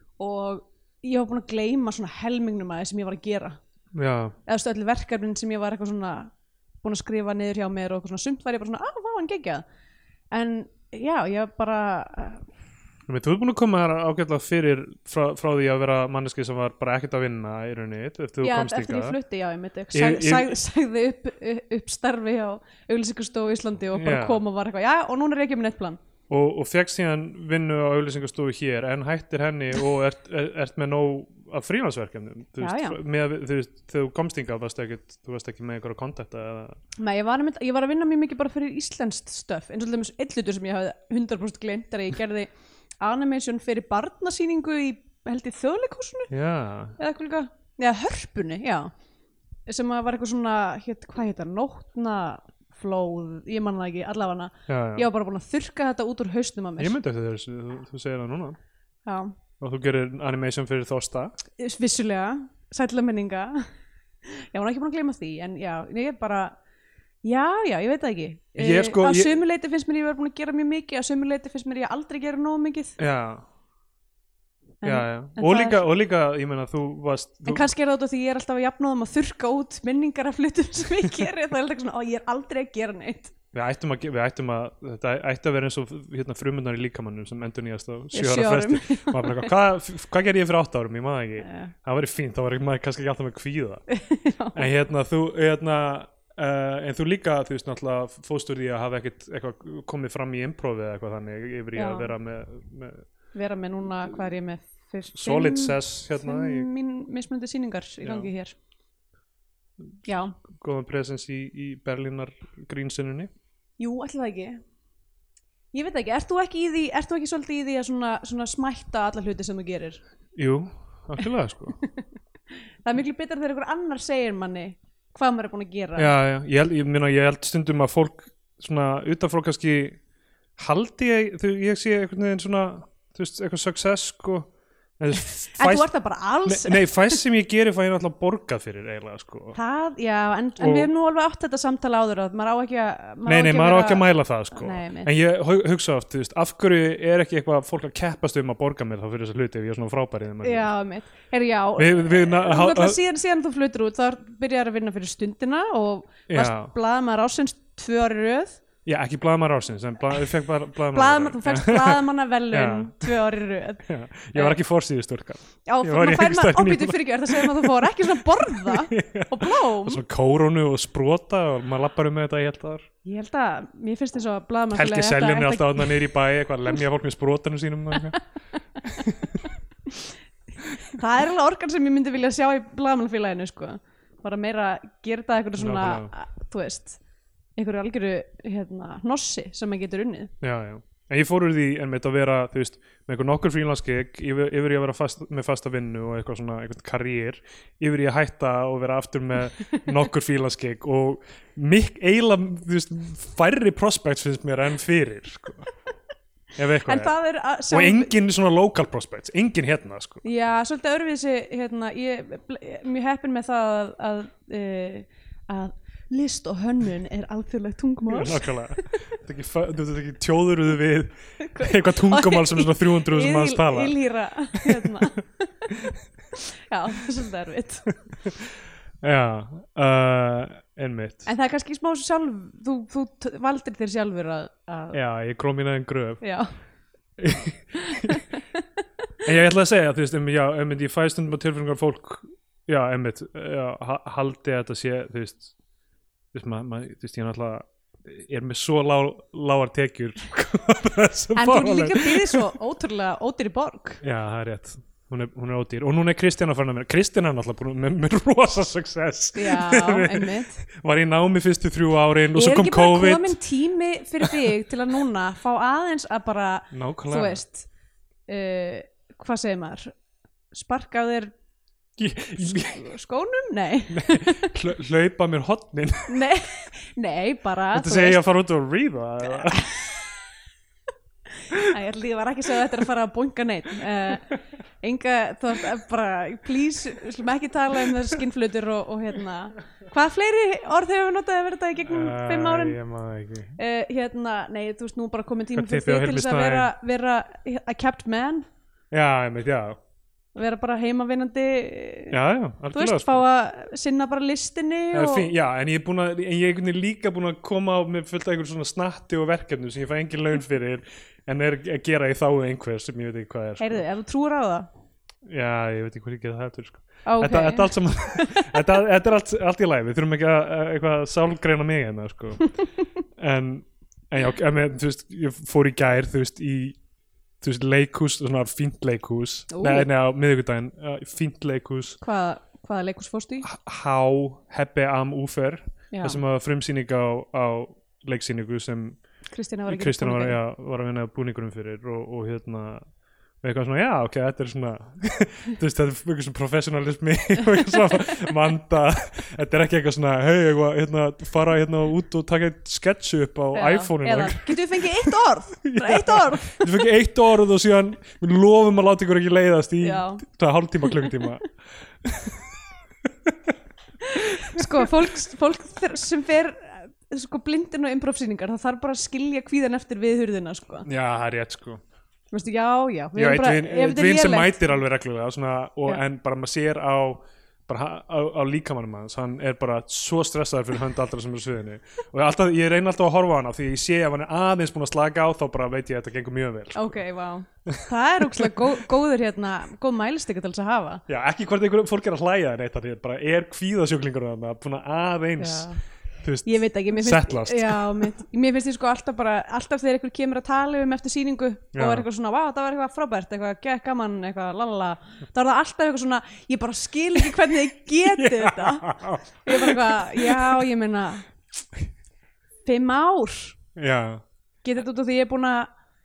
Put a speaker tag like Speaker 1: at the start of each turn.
Speaker 1: og ég var búin að gleyma svona helmingnum að því sem ég var að gera
Speaker 2: já,
Speaker 1: eða stu öll verkefnin sem ég var eitthvað svona búin að skrifa niður hjá mér og eitthvað svona sumt var ég bara svona, að vá hann geggjað en já, ég bara eh,
Speaker 2: Nei, Þú ert búin að koma þér ágætlega fyrir frá, frá því að vera manneski sem var bara ekkert að vinna í rauninni, eftir þú
Speaker 1: já,
Speaker 2: komst
Speaker 1: eftir ég
Speaker 2: ykkar
Speaker 1: flutti, já, ég myndi
Speaker 2: Ég-
Speaker 1: sag,
Speaker 2: ég-
Speaker 1: sag, sagði upp, upp starfi hjá auglýsingastofu í Íslandi og bara
Speaker 2: Já.
Speaker 1: kom og var eitthvað, já, og núna er ég ekki með neitt plan
Speaker 2: og, og fegst síðan vinnu á auðlýsingastofu hér en hættir henni og ert, er, ert með nóg af frílansverkefnum þú
Speaker 1: Já,
Speaker 2: veist,
Speaker 1: já.
Speaker 2: fr- með, þú veist, þegar þú komst hingað varst ekki, þú varst ekki með einhverja kontakta eða,
Speaker 1: Nei, ég var, einmitt, ég var að vinna mjög mikið bara fyrir íslenskt stöf eins og alltaf einn hlutur sem ég hafði 100% gleymt þegar ég gerði animation fyrir barnasýningu í held ég þjóðleikúsinu
Speaker 2: já,
Speaker 1: eða eitthvað líka, eða hörpunni, já sem að var eitthvað svona, hét, hvað heitar nótnaflóð, ég manna ekki allafana,
Speaker 2: já,
Speaker 1: ég var bara búin að þurka þetta út úr hausnum að mér
Speaker 2: ég myndi eftir þessu þú, þú segir það núna
Speaker 1: Já,
Speaker 2: og þú gerir animation fyrir Þosta
Speaker 1: vissulega, sætla minninga Já, hún er ekki búin að gleyma því en já, ég er bara Já, já, ég veit það ekki
Speaker 2: Ég
Speaker 1: Eh,
Speaker 2: er sko-
Speaker 1: Að
Speaker 2: ég-
Speaker 1: sömu leiti finnst mér ég verið búin að gera mjög mikið að sömu leiti finnst mér ég aldrei gera nógu mikið
Speaker 2: já,
Speaker 1: En-
Speaker 2: já, já.
Speaker 1: en
Speaker 2: Og,
Speaker 1: það
Speaker 2: líka, og líka, ég meina þú varst
Speaker 1: En
Speaker 2: þú,
Speaker 1: kannski er það út af því ég er alltaf að jafnáðum að þurka út minningar af hlutum sem ég geri það er alltaf svona, ó, ég er aldrei að gera neitt
Speaker 2: Við ættum að, ge- við ættum að þetta ætti að vera eins og hérna, frumunar í líkamannum sem endur nýjast á
Speaker 1: Ég
Speaker 2: sjö ára
Speaker 1: árum.
Speaker 2: fresti Maður bara eitthvað, hvað, hvað gerði ég fyrir átta árum, ég maður ekki
Speaker 1: Já.
Speaker 2: það væri fínt, þá var maður kannski ekki alltaf með kvíða
Speaker 1: Já.
Speaker 2: en hérna þú hérna, uh, en þú líka þú veist náttúrulega fóstur því að hafa ekkit eitthvað komið fram í improvi eða eitthvað þannig yfir í
Speaker 1: Já.
Speaker 2: að vera með, með
Speaker 1: Vera með núna, hvað er ég með? Fyrst,
Speaker 2: solid sess hérna í
Speaker 1: Fimm mín mismunandi sýningar í
Speaker 2: Já.
Speaker 1: gangi hér Já,
Speaker 2: góðum presens í, í Berlínar grínsinnunni
Speaker 1: jú, ætli það ekki Ég veit það ekki, ert þú ekki í því ert þú ekki svolítið í því að svona, svona smætta alla hluti sem þú gerir?
Speaker 2: Jú, algjörlega sko
Speaker 1: Það er miklu betra þegar einhver annar segir manni hvað maður er búin að gera
Speaker 2: Já, já, ég held, ég, meina, ég held stundum að fólk svona utanfrá kannski haldi ég, þú, ég sé einhvern veginn svona, þú veist, eitthvað success sko, en þú veist,
Speaker 1: En þú
Speaker 2: fæst
Speaker 1: ert það bara alls
Speaker 2: Nei, nei, fæst sem ég geri fæ ég náttúrulega borgað fyrir eiginlega sko
Speaker 1: Það, já, en, en
Speaker 2: Og-
Speaker 1: við hefum nú alveg átt þetta samtala áður að maður á ekki að
Speaker 2: Nei, nei, maður á
Speaker 1: vera-
Speaker 2: ekki að mæla það sko
Speaker 1: Nei, einmitt.
Speaker 2: En ég hu- hugsa oft, þú veist, af hverju er ekki eitthvað fólk að keppast um að borga mér þá fyrir þessa hluti ef ég er svona frábærið
Speaker 1: Já, mitt, herri, já
Speaker 2: Við, við, na,
Speaker 1: Þú
Speaker 2: há,
Speaker 1: ætla síðan, síðan þú flutur út þá byrjar að vinna fyrir stundina og
Speaker 2: Já.
Speaker 1: varst blaðamaður ásins tvö ári í röð
Speaker 2: já, ekki blaðmaður ársins, en blað, ég fekk bara blaðmaður
Speaker 1: blaðamaður, þú fækst blaðamanna velun
Speaker 2: Já.
Speaker 1: tvö ári í röð
Speaker 2: Já, Ég var ekki forsýðustúrkan
Speaker 1: Já,
Speaker 2: Ég var í
Speaker 1: maður fær
Speaker 2: einhverstaðar
Speaker 1: maður
Speaker 2: í-
Speaker 1: óbýtu fyrir ekki, er það segja maður að þú fór ekki svona að borða og blóm
Speaker 2: og svona kórunu og sprota og maður lappar um með þetta í helt ár
Speaker 1: Ég held að, mér finnst þess að blaðamaður
Speaker 2: Helgi Seljun er alltaf aðna nýri í bæ eitthvað að lemja fólk með sprótanum sínum og eitthvað.
Speaker 1: Það er alveg organ sem ég myndi vilja sjá í blagamannfélaginu sko. bara meira gera það eitthvað svona,
Speaker 2: Nákvæmlega.
Speaker 1: þú veist einhverju algjöru hérna, hnossi sem maður getur unnið
Speaker 2: já, já. En ég fór úr því en mitt að vera þú veist, með einhver nokkur frílansgig yfir, yfir í að vera fast, með fasta vinnu og eitthvað svona eitthvað karriér, yfir í að hætta og vera aftur með nokkur frílansgig og mik eila veist, færri prospects finnst mér enn fyrir sko.
Speaker 1: en
Speaker 2: ef eitthvað er
Speaker 1: það er að sjá-
Speaker 2: og engin svona local prospects, engin hérna sko.
Speaker 1: Já, svolítið öðruvísi hérna, ég bl- ég er mjög heppin með það að, að, eh, að list og hönnun er alþjóðlegt tungumál
Speaker 2: Nákvæmlega, Þetta er ekki fa- þú ert ekki tjóðuruð við eitthvað tungumál sem svona 300 sem manns tala
Speaker 1: Ílýra hérna. Já, það er svolítið erfitt
Speaker 2: Já, uh, einmitt
Speaker 1: En það er kannski smá sjálf þú, þú t- valdir þér sjálfur að, að
Speaker 2: Já, ég gró mín aðeins gröf
Speaker 1: Já.
Speaker 2: En ég ætla að segja, þú veist, em, já, einmitt, ég fæ stundum á tilfengar fólk Já, einmitt, já, ha- haldi að þetta sé, þú veist Þú veist, maður, mað, þú veist, ég er náttúrulega er með svo lá, lágar tekjur En
Speaker 1: En þú ert líka býðið svo ótrúlega ódýri borg.
Speaker 2: Já, það er rétt Hún er, hún er ódýr og núna er Kristjana farin að mér Kristjana er náttúrulega búin með, með rosa success
Speaker 1: Já, einmitt.
Speaker 2: var í námi fyrstu þrjú árin og svo
Speaker 1: er
Speaker 2: kom
Speaker 1: ekki bara
Speaker 2: COVID
Speaker 1: komin tími fyrir þig til að núna fá aðeins að bara,
Speaker 2: Nákvæmlega
Speaker 1: þú veist, uh, hvað segir maður, sparka á þér
Speaker 2: Ég- ég-
Speaker 1: skónum? Nei,
Speaker 2: hla- Hlaupa mér hotnin
Speaker 1: nei, nei, bara,
Speaker 2: Þetta segja ég að fara út og ríða eða?
Speaker 1: Æ, ég ætla- ég var ekki að segja þetta er að fara að bunga neitt. Uh, enga, þú ert eh, bara, please, slum ekki tala um þessu skinnflutur og, og hérna, hvað fleiri orð hefur við notaði að vera þetta í gegnum fimm árin?
Speaker 2: Æ, Ég maður ekki
Speaker 1: uh, hérna, nei, þú veist, nú er bara komið tíma
Speaker 2: Hvað
Speaker 1: fyrir
Speaker 2: tippið á
Speaker 1: þig til þess að
Speaker 2: Hilmi
Speaker 1: vera, vera a kept man,
Speaker 2: Já, einmitt, já
Speaker 1: vera bara heimavinnandi
Speaker 2: Já, já,
Speaker 1: þú veist,
Speaker 2: algjörlega
Speaker 1: fá
Speaker 2: sko.
Speaker 1: að sinna bara listinni
Speaker 2: Það er
Speaker 1: og
Speaker 2: fín- Já, en ég er, búin að, en ég er einhvern veginn líka búin að koma á með fullt af einhverjum svona snatti og verkefnum sem ég fæ engin laun fyrir en er að gera í þáu einhver sem ég veit ekki hvað er sko.
Speaker 1: heyrðu, ef þú trúir á það
Speaker 2: Já, ég veit ekki hvað ég gera það eftir sko.
Speaker 1: okay.
Speaker 2: þetta, þetta, er allt saman, þetta, þetta er allt, allt í læfi við þurfum ekki að að- eitthvað að sálgreina mig hérna sko. en, en já, en, en, þú veist, ég fór í gær þú veist, í þú veist, leikhús, svona fínt leikhús
Speaker 1: Ú.
Speaker 2: nei, nei, á miðvikudaginn, uh, fínt leikhús
Speaker 1: Hvað, hvaða leikus fórstu í?
Speaker 2: Há, Hebbe Am Úfer
Speaker 1: Já,
Speaker 2: það sem var frumsýning uh, á, á leiksýningu sem
Speaker 1: Kristina var ekki
Speaker 2: Kristján var, já, var að vinna búningurum fyrir og, og hérna og eitthvað svona, já, ok, þetta er svona þú veist, þetta er eitthvað svona professionalismi og eitthvað svona manda þetta er ekki eitthvað svona, hei, eitthvað hérna, fara hérna út og taka eitt sketch upp á iPhone-inu
Speaker 1: Eða, getum við fengið eitt orð? Bara eitt orð?
Speaker 2: Þið fengi eitt orð og síðan við lofum að láta ykkur ekki leiðast í
Speaker 1: Já.
Speaker 2: það, hálftíma, klukkutíma
Speaker 1: Sko, fólk, fólk þr- sem fer eh, sko, blindin og improvsýningar það þarf bara að skilja kvíðan eftir viðhurðina sko.
Speaker 2: Já, það er rétt sko
Speaker 1: Vistu, já, já, við
Speaker 2: Já,
Speaker 1: erum
Speaker 2: eitt
Speaker 1: bara,
Speaker 2: vin,
Speaker 1: ef
Speaker 2: eitt
Speaker 1: þetta er
Speaker 2: vin sem
Speaker 1: lélegt-
Speaker 2: mætir alveg reglulega svona, og,
Speaker 1: Já.
Speaker 2: en bara maður sér á bara ha- á, á líkamannum hans hann er bara svo stressaður fyrir hönd allra sem er á sviðinni og ég alltaf, ég reyni alltaf að horfa á hann af því ég sé ef hann er aðeins búin að slaka á þá bara veit ég að þetta gengur mjög vel
Speaker 1: Ok, vá. Það er ógslag gó, góður hérna, góð mælistika til þess að hafa.
Speaker 2: Já, ekki hvort einhver fólk er að hlæja neitt að því bara er kvíðasjúklingur hann búin að aðeins
Speaker 1: Já.
Speaker 2: þú veist,
Speaker 1: Ég veit ekki, mér
Speaker 2: Settlast.
Speaker 1: finnst, já, mér, mér finnst ég sko alltaf bara, alltaf þegar einhver kemur að tala um eftir sýningu og
Speaker 2: Já.
Speaker 1: er eitthvað svona, vá, það var eitthvað frábært, eitthvað gekk gaman, eitthvað lalala, þá er það alltaf eitthvað svona, ég bara skil ekki hvernig þið getið þetta. Ég er bara eitthvað, já, ég meina, fimm ár
Speaker 2: já,
Speaker 1: getið þetta út af því ég er búin að,